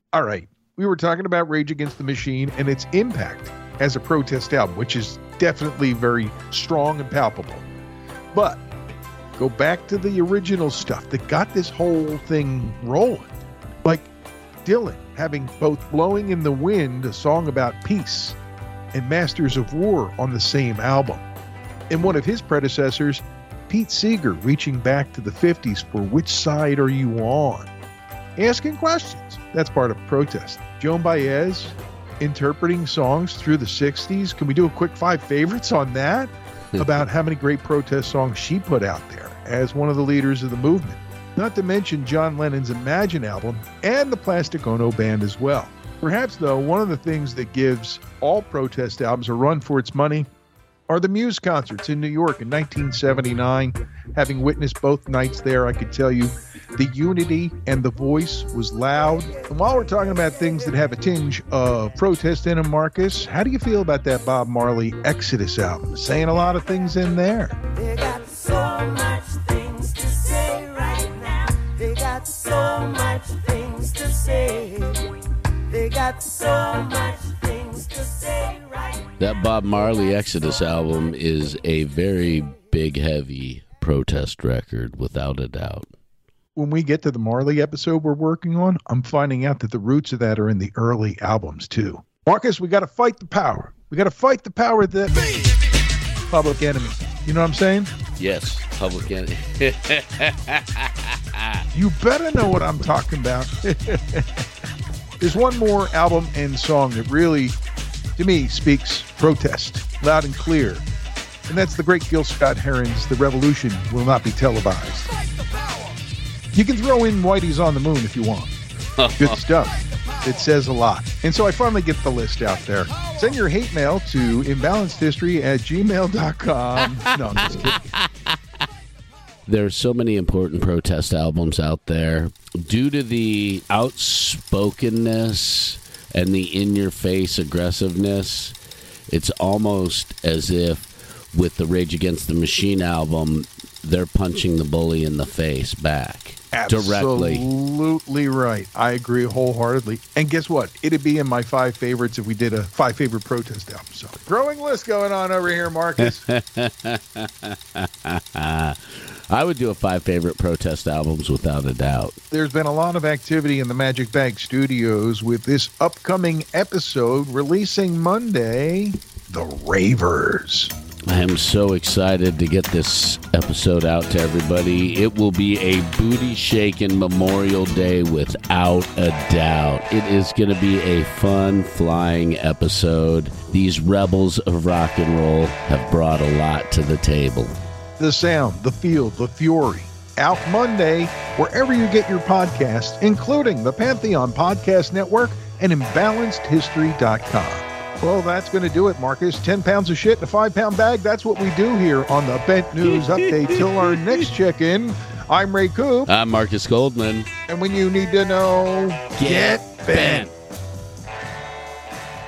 All right. We were talking about Rage Against the Machine and its impact as a protest album, which is definitely very strong and palpable. But go back to the original stuff that got this whole thing rolling. Like Dylan having both Blowing in the Wind, a song about peace, and Masters of War on the same album. And one of his predecessors, Pete Seeger, reaching back to the 50s for Which Side Are You On? Asking questions. That's part of protest. Joan Baez interpreting songs through the 60s. Can we do a quick five favorites on that? Hmm. About how many great protest songs she put out there as one of the leaders of the movement. Not to mention John Lennon's Imagine album and the Plastic Ono Band as well. Perhaps, though, one of the things that gives all protest albums a run for its money are the Muse concerts in New York in 1979. Having witnessed both nights there, I could tell you the unity and the voice was loud. And while we're talking about things that have a tinge of protest in them, Marcus, how do you feel about that Bob Marley Exodus album? Saying a lot of things in there. They got so much things to say right now. They got so much things to say. They got so much things to say right now. That Bob Marley Exodus album is a very big, heavy protest record, without a doubt. When we get to the Marley episode we're working on, I'm finding out that the roots of that are in the early albums too. Marcus, we got to fight the power. We got to fight the power that public enemy. You know what I'm saying? Yes, Public Enemy. You better know what I'm talking about. There's one more album and song that really, to me, speaks protest loud and clear. And that's the great Gil Scott Heron's The Revolution Will Not Be Televised. You can throw in Whitey's on the Moon if you want. Good stuff. It says a lot. And so I finally get the list out there. Send your hate mail to imbalancedhistory at gmail.com. No, I'm just kidding. There's so many important protest albums out there. Due to the outspokenness and the in your face aggressiveness, it's almost as if with the Rage Against the Machine album, they're punching the bully in the face back directly. Absolutely right. I agree wholeheartedly. And guess what? It'd be in my five favorites if we did a five favorite protest album. So growing list going on over here, Marcus. I would do a five favorite protest albums without a doubt. There's been a lot of activity in the Magic Bag Studios with this upcoming episode releasing Monday. The Ravers. I am so excited to get this episode out to everybody. It will be a booty shaking Memorial Day without a doubt. It is going to be a fun flying episode. These rebels of rock and roll have brought a lot to the table. The sound, the feel, the fury. Out Monday, wherever you get your podcasts, including the Pantheon Podcast Network and imbalancedhistory.com. Well, that's going to do it, Marcus. 10 pounds of shit in a five pound bag. That's what we do here on the Bent News Update. Till our next check in, I'm Ray Coop. I'm Marcus Goldman. And when you need to know, get bent.